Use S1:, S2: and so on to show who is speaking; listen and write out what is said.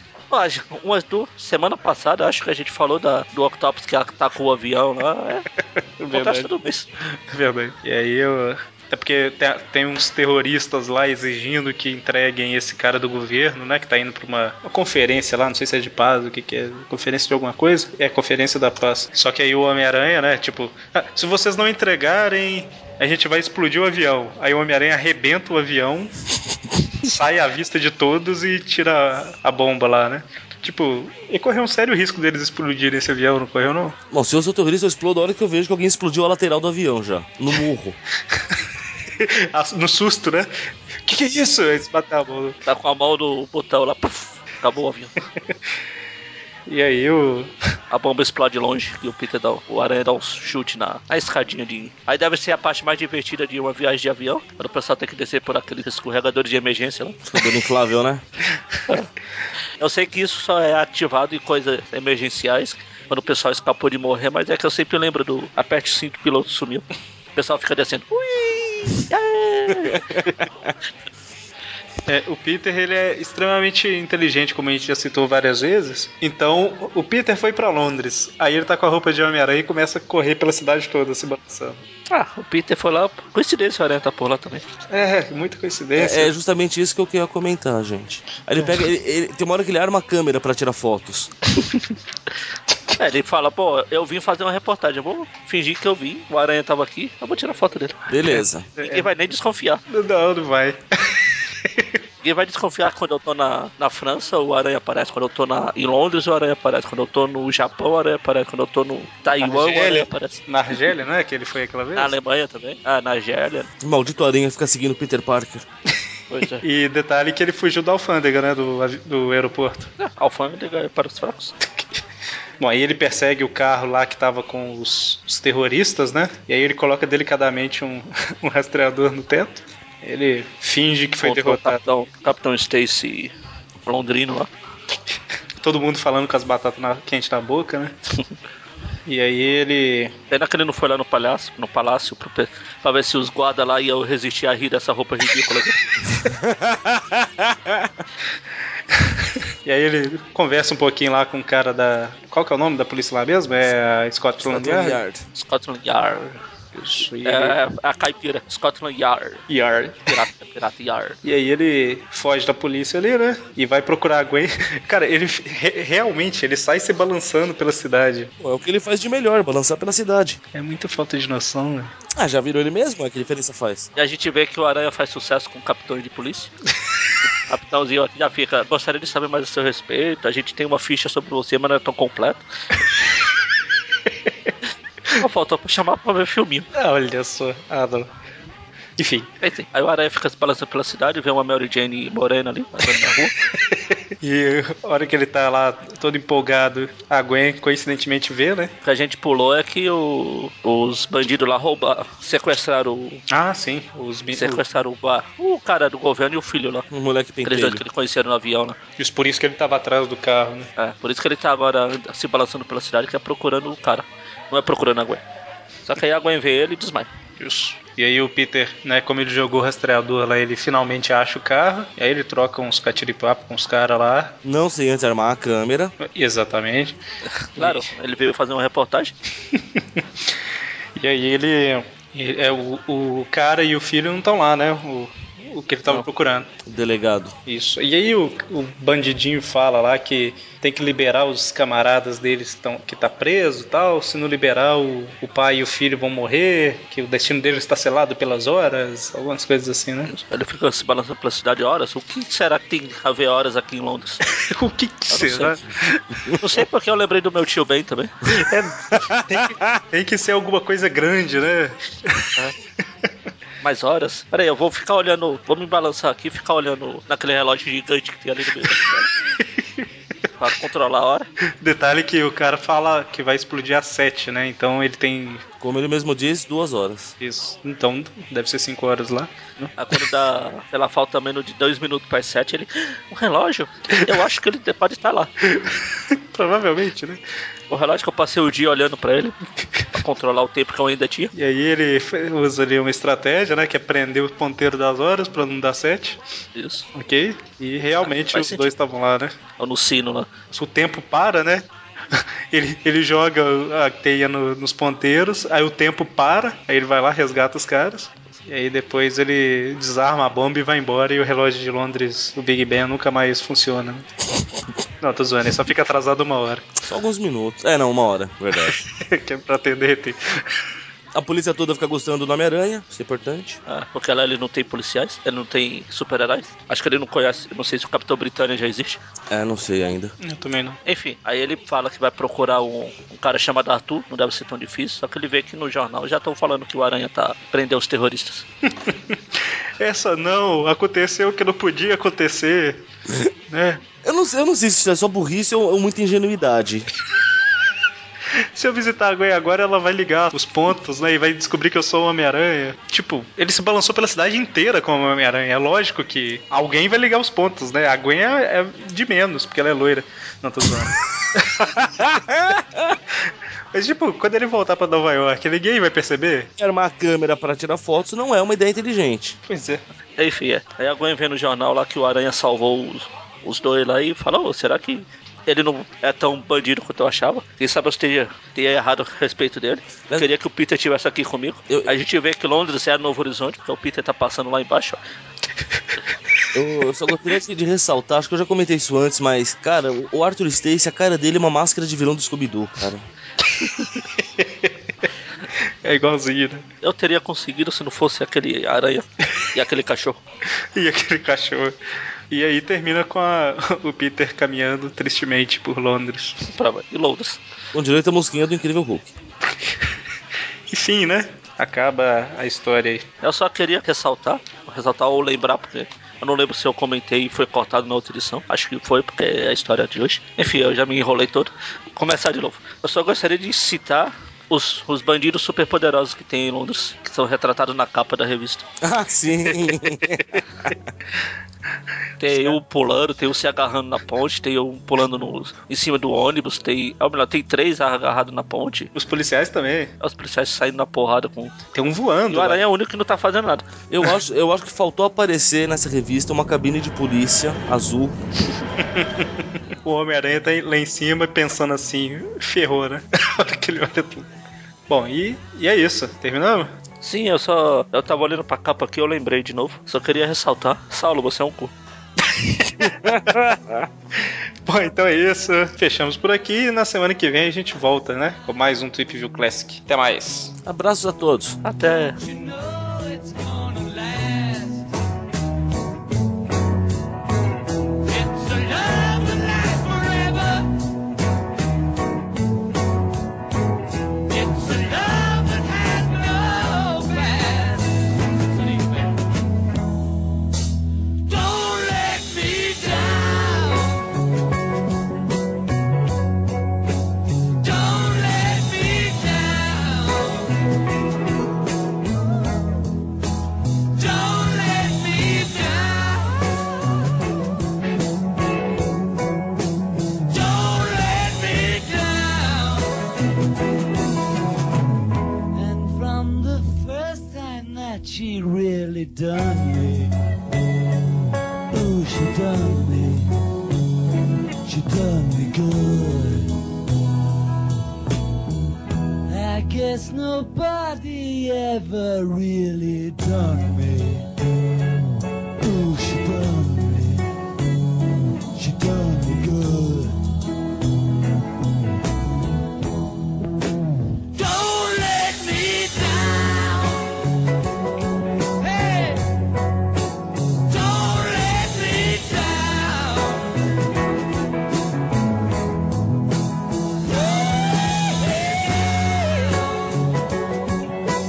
S1: mas umas duas. Semana passada, acho que a gente falou da, do Octopus que atacou o avião lá. É, acontece
S2: Verdade.
S1: tudo isso.
S2: É verdade. E aí eu. Até porque te- tem uns terroristas lá exigindo que entreguem esse cara do governo, né? Que tá indo pra uma, uma conferência lá, não sei se é de paz, o que, que é. Conferência de alguma coisa? É, conferência da paz. Só que aí o Homem-Aranha, né? Tipo, "Ah, se vocês não entregarem, a gente vai explodir o avião. Aí o Homem-Aranha arrebenta o avião, sai à vista de todos e tira a bomba lá, né? Tipo, e correu um sério risco deles explodirem esse avião, não correu não?
S3: Bom, se eu sou terrorista, eu explodo a hora que eu vejo que alguém explodiu a lateral do avião já. No murro.
S2: Ass- No susto, né? O que, que é isso? Eles bateram a bola.
S1: Tá com a mão do botão lá, puf, acabou o avião.
S2: E aí o.
S1: A bomba explode longe e o Peter dá o aranha dá um chute na, na escadinha de. Aí deve ser a parte mais divertida de uma viagem de avião. Quando o pessoal tem que descer por aqueles escorregadores de emergência lá.
S3: Cabelo Tá inflável, né?
S1: Eu sei que isso só é ativado em coisas emergenciais, quando o pessoal escapou de morrer, mas é que eu sempre lembro do aperte o cinto, o piloto sumiu. O pessoal fica descendo. Ui! é.
S2: É, o Peter ele é extremamente inteligente, como a gente já citou várias vezes. Então, o Peter foi pra Londres. Aí ele tá com a roupa de Homem-Aranha e começa a correr pela cidade toda, se balançando.
S1: Ah, o Peter foi lá, coincidência, o aranha tá por lá também.
S2: É, muita coincidência.
S3: É, é justamente isso que eu queria comentar, gente. Aí ele pega. Ele, ele- tem uma hora que ele arma a câmera pra tirar fotos.
S1: É, ele fala, pô, eu vim fazer uma reportagem, eu vou fingir que eu vim, o aranha tava aqui, eu vou tirar foto dele.
S3: Beleza.
S1: Ninguém vai nem desconfiar.
S2: Não, não vai.
S1: Ninguém vai desconfiar quando eu tô na, na França, o Aranha aparece. Quando eu tô na, em Londres, o Aranha aparece. Quando eu tô no Japão, o Aranha aparece. Quando eu tô no Taiwan, o
S2: Argélia.
S1: Aranha aparece.
S2: Na Argélia, não é que ele foi aquela vez?
S1: Na Alemanha também. Ah, na Argélia.
S3: Que maldito aranha fica seguindo o Peter Parker.
S1: Pois é.
S2: E detalhe que ele fugiu da alfândega, né? Do, avi- do aeroporto.
S1: Ah, Alfândega é para os fracos.
S2: Bom, aí ele persegue o carro lá que tava com os, os terroristas, né? E aí ele coloca delicadamente um, um rastreador no teto. Ele finge que foi
S1: Contra o
S2: derrotado.
S1: Capitão, Capitão Stacy Londrino lá.
S2: Todo mundo falando com as batatas na, quentes na boca, né? e aí ele.
S1: Pena que ele não foi lá no palácio, no palácio pro pe- pra ver se os guardas lá iam resistir a rir dessa roupa ridícula.
S2: E aí ele conversa um pouquinho lá com o cara da. Qual que é o nome da polícia lá mesmo? É a Scotland Yard?
S3: um Yard.
S1: Scotland Yard.
S2: Isso, e ele-
S1: É, a caipira. Scotland Yard.
S2: Yard.
S1: Pirata, pirata Yard.
S2: E aí ele foge da polícia ali, né? E vai procurar a Gwen. Cara, ele re- realmente ele sai se balançando pela cidade.
S3: Pô, É o que ele faz de melhor, balançar pela cidade.
S2: É muita falta de noção, né?
S3: Ah, já virou ele mesmo? É que diferença faz?
S1: E a gente vê que o Aranha faz sucesso com capitões de polícia. O Capitãozinho aqui já fica. Gostaria de saber mais a seu respeito. A gente tem uma ficha sobre você, mas não é tão completa. Só faltou pra chamar pra ver filminho.
S2: Olha só. Ah, não. Enfim.
S1: Enfim, Aí o Aranha fica se balançando pela cidade, vê uma Mary Jane morena ali, andando na rua.
S2: E a hora que ele tá lá todo empolgado, a Gwen coincidentemente vê, né?
S1: O que a gente pulou é que o- os bandidos lá roubaram, sequestraram, o-
S2: Ah, sim. Os, bi-
S1: sequestraram o bar. O cara do governo e o filho lá.
S3: Um moleque
S1: Aqueles dois
S3: pentelho.
S1: que eles conheceram no avião lá.
S2: os- por isso que ele tava atrás do carro, né?
S1: É, por isso que ele tá agora and- se balançando pela cidade, que é procurando o cara. Não é procurando a Gwen. Só que aí a Gwen vê ele e desmaia.
S2: Isso. E aí o Peter, né, como ele jogou o rastreador lá, ele finalmente acha o carro. E aí ele troca uns catiripapo com os caras lá.
S3: Não sei antes armar a câmera.
S2: Exatamente.
S1: Claro, ele veio fazer uma reportagem.
S2: E aí ele. ele- É, o, o cara e o filho não estão lá, né? O, o que ele tava
S3: Não.
S2: procurando.
S3: Delegado.
S2: Isso. E aí o, o bandidinho fala lá que tem que liberar os camaradas deles que tão, que tá preso e tal. Se não liberar, o, o pai e o filho vão morrer, que o destino deles está selado pelas horas, algumas coisas assim, né?
S1: Ele fica se balançando pela cidade horas. O que será que tem a ver horas aqui em Londres?
S2: o que, que né?
S1: Eu não
S2: será?
S1: Não sei porque eu lembrei do meu tio Ben também.
S2: É, tem, que, tem que ser alguma coisa grande, né?
S1: É. Mais horas. Peraí, eu vou ficar olhando, vou me balançar aqui e ficar olhando naquele relógio gigante que tem ali no meio. da cidade. Pra controlar a hora.
S2: Detalhe que o cara fala que vai explodir às 7, né? Então ele tem.
S3: Como ele mesmo diz, duas horas.
S2: Isso. Então deve ser 5 horas lá.
S1: Aí quando dá, sei lá, falta menos de dois minutos para as 7, ele. O relógio? Eu acho que ele pode estar lá.
S2: Provavelmente, né?
S1: O relógio que eu passei o dia olhando pra ele, pra controlar o tempo que eu ainda tinha.
S2: E aí ele fe- usa ali uma estratégia, né? Que é prender o ponteiro das horas pra não dar 7,
S1: Isso.
S2: ok? E realmente
S1: Faz
S2: os
S1: sentido.
S2: dois estavam lá, né?
S1: Ou no sino lá.
S2: Se o tempo para, né? Ele, ele joga a teia no- nos ponteiros, aí o tempo para, aí ele vai lá, resgata os caras. E aí depois ele desarma a bomba e vai embora e o relógio de Londres, o Big Ben, nunca mais funciona. né? Não, tô zoando, ele só fica atrasado uma hora,
S3: Só alguns minutos. É, não, uma hora, verdade.
S2: que é pra ter derreter.
S3: A polícia toda fica gostando do Homem-Aranha, isso é importante.
S1: Ah, porque lá ele não tem policiais, ele não tem super-heróis. Acho que ele não conhece, não sei se o Capitão Britânia já existe.
S3: É, não sei ainda.
S2: Eu também não.
S1: Enfim, aí ele fala que vai procurar um, um cara chamado Arthur, não deve ser tão difícil, só que ele vê que no jornal já estão falando que o Aranha tá prendeu os terroristas.
S2: Essa não, aconteceu o que não podia acontecer, né?
S3: Eu não, sei- eu não sei se isso é só burrice ou, ou muita ingenuidade.
S2: Se eu visitar a Gwen agora, ela vai ligar os pontos, né? E vai descobrir que eu sou o Homem-Aranha. Tipo, ele se balançou pela cidade inteira como Homem-Aranha. É lógico que alguém vai ligar os pontos, né? A Gwen é, é de menos, porque ela é loira. Não, tô zoando. Mas, tipo, quando ele voltar pra Nova York, ninguém vai perceber?
S3: Armar a câmera para tirar fotos não é uma ideia inteligente.
S2: Pois é.
S1: Enfim, é. aí a Gwen vê no jornal lá que o Aranha salvou os, os dois lá e fala, "Ô, será que ele não é tão bandido quanto eu achava? Quem sabe eu esteja, tenha errado a respeito dele.
S3: Mas-
S1: Queria que o Peter estivesse aqui comigo.
S3: Eu-
S1: A gente vê que Londres é Novo Horizonte, porque o Peter tá passando lá embaixo. ó.
S3: Eu, eu só gostaria de de ressaltar, acho que eu já comentei isso antes, mas, cara, o- o Arthur Stacy, a cara dele é uma máscara de vilão do Scooby-Doo, cara.
S2: É igualzinho, né?
S1: Eu teria conseguido se não fosse aquele aranha e aquele cachorro.
S2: E aquele cachorro. E aí termina com a- o Peter caminhando tristemente por Londres.
S1: Pra... E Londres.
S3: Com direito à mosquinha do Incrível Hulk.
S2: Enfim, né? Acaba a história aí.
S1: Eu só queria ressaltar, ressaltar ou lembrar, porque eu não lembro se eu comentei e foi cortado na outra edição. Acho que foi, porque é a história de hoje. Enfim, eu já me enrolei todo. Vou Começar de novo. Eu só gostaria de citar os, os bandidos superpoderosos que tem em Londres, que são retratados na capa da revista.
S3: Ah, sim!
S1: Tem um pulando, tem um se agarrando na ponte, tem um pulando no, em cima do ônibus, tem. Ou melhor, tem três agarrados na ponte.
S2: Os policiais também.
S1: Os policiais saindo na porrada com.
S2: Tem um
S1: E
S2: voando.
S1: o
S2: lá.
S1: Aranha é o único que não tá fazendo nada.
S3: eu, acho, eu acho que faltou aparecer nessa revista uma cabine de polícia azul.
S2: O Homem-Aranha tá lá em cima pensando assim, ferrou, né? A hora que ele olha tudo. Bom, e, e é isso. Terminamos?
S1: Sim, eu só. Eu tava olhando pra capa aqui, eu lembrei de novo. Só queria ressaltar. Saulo, você é um cu.
S2: Bom, então é isso. Fechamos por aqui e na semana que vem a gente volta, né? Com mais um Trip View Classic. Até mais.
S3: Abraços a todos.
S1: Até.
S4: Don't let me down. Don't let me down. Don't let me down. And from the first time that she really done me, oh, she done me. She done me good. I guess nobody ever really done me